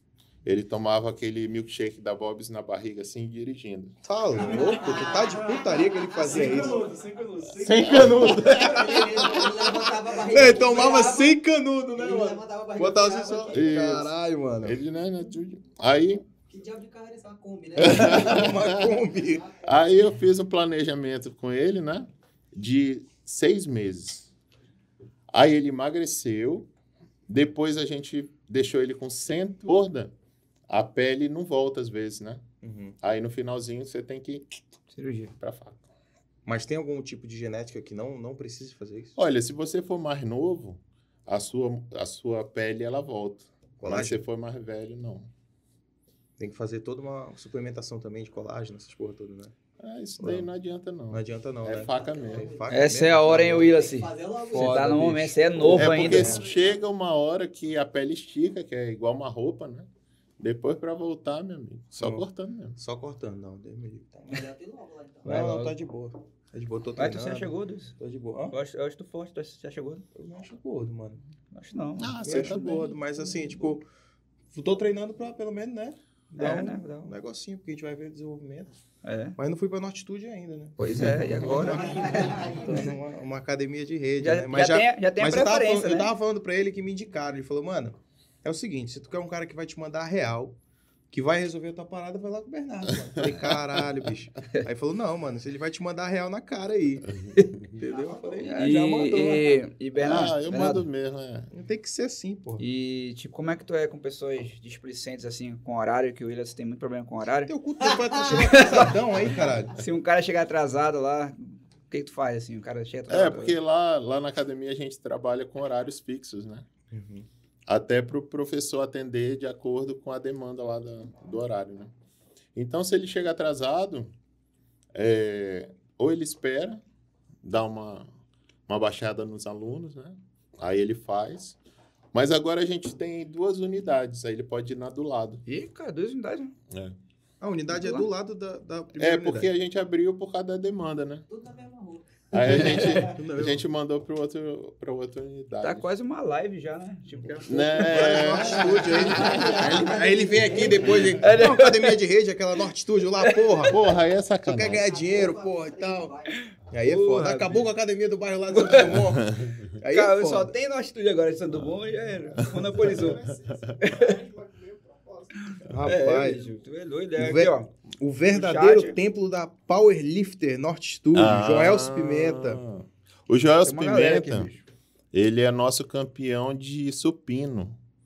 Ele tomava aquele milkshake da Bob's na barriga, assim, dirigindo. Tá louco? Tu tá de putaria que ele fazia Sem isso. canudo, sem canudo. Sem Sem canudo. Ele, ele levantava a barriga. Ele tomava brilhava, sem canudo, né, Ele mano? levantava a barriga. Botava assim brilhava. só. Isso. Caralho, mano. Ele, né, né, tudo. Aí Que diabo de carro era essa? Uma Kombi, Uma né? Kombi. Aí eu fiz um planejamento com ele, né? De seis meses. Aí ele emagreceu. Depois a gente deixou ele com 100 gorda. A pele não volta às vezes, né? Uhum. Aí no finalzinho você tem que ir Cirurgia. pra faca. Mas tem algum tipo de genética que não, não precisa fazer isso? Olha, se você for mais novo, a sua, a sua pele ela volta. Mas se Colágeno. você for mais velho, não. Tem que fazer toda uma suplementação também de colágeno, essas porra toda, né? Ah, isso daí não adianta, não. Não adianta não, É né? faca mesmo. Tem faca Essa é mesmo. né? a hora, hein, Willis? Tem que Você fazer logo. Foda, tá no bicho. momento, você é novo é ainda. porque chega uma hora que a pele estica, que é igual uma roupa, né? Depois pra voltar, meu amigo, só Não. cortando mesmo. Só cortando, não. Deus me livre. Melhor ter logo lá, então. Vai não, logo. tá de boa. Tá de boa, tô Mas treinando. tu se acha gordo? Isso. Tô de boa. Hã? Eu acho, eu acho tu forte, tu se acha gordo? Eu não acho gordo, mano. Acho não. é, Ah, eu acho gordo, mas assim, tipo... Tô treinando pra, pelo menos, né? Dá É, um, né? Dá um um- negocinho, porque a gente vai ver desenvolvimento. É. Mas não fui pra Nortitude ainda, né? Pois é, e agora? Tô numa uma academia de rede, Já, né? Mas já tem, já tem mas a eu tava, falando, preferência, eu né? tava falando pra ele que me indicaram. Ele falou, mano, é o seguinte, se tu quer um cara que vai te mandar a real, que vai resolver a tua parada, vai lá com o Bernardo, mano. Eu Falei, caralho, bicho. Aí falou, não, mano, se ele vai te mandar a real na cara aí. Entendeu? Eu falei, ah, E, já mandou. e, e Bernardo, ah, eu Bernardo, mando mesmo, é. Não tem que ser assim, pô. E, tipo, como é que tu é com pessoas displicentes, assim, com horário, que o Willis tem muito problema com horário? Teu cu tu vai tá chegando atrasadão aí, caralho. Se um cara chegar atrasado lá, o que, que tu faz, assim? O cara chega atrasado. É, porque lá, lá na academia a gente trabalha com horários fixos, né? Até para o professor atender de acordo com a demanda lá da- do horário, né? Então, se ele chega atrasado, é, ou ele espera, dá uma, uma baixada nos alunos, né? Aí ele faz. Mas agora a gente tem duas unidades, aí ele pode ir na do lado. Ih, cara, duas unidades, né? A unidade é do lado da, da primeira É, porque a gente abriu por causa da demanda, né? Tudo na mesma rua. Aí a gente, unidade. a gente mandou para outra unidade. Tá quase uma live já, né? Tipo, Né? Nortitude aí. Aí ele- Aí ele vem aqui depois de. Não, academia de rede, aquela Nortitude lá, porra. Porra, aí é Só quer sacanagem. ganhar dinheiro, porra, e tal. Aí é Porra, foda. Acabou com a academia do bairro lá do Santo Dumont. Aí cara, é eu só foda. tem nosso estúdio agora de Santo Bom e já era. Monopolizou. É, Rapaz, bicho, tu é doido. É Vê- aqui, ó. o verdadeiro Chat. templo da Powerlifter Norte Studio, Ah. Joel Pimenta. O Joel Tem uma galera aqui, Pimenta, bicho. ele é nosso campeão de supino.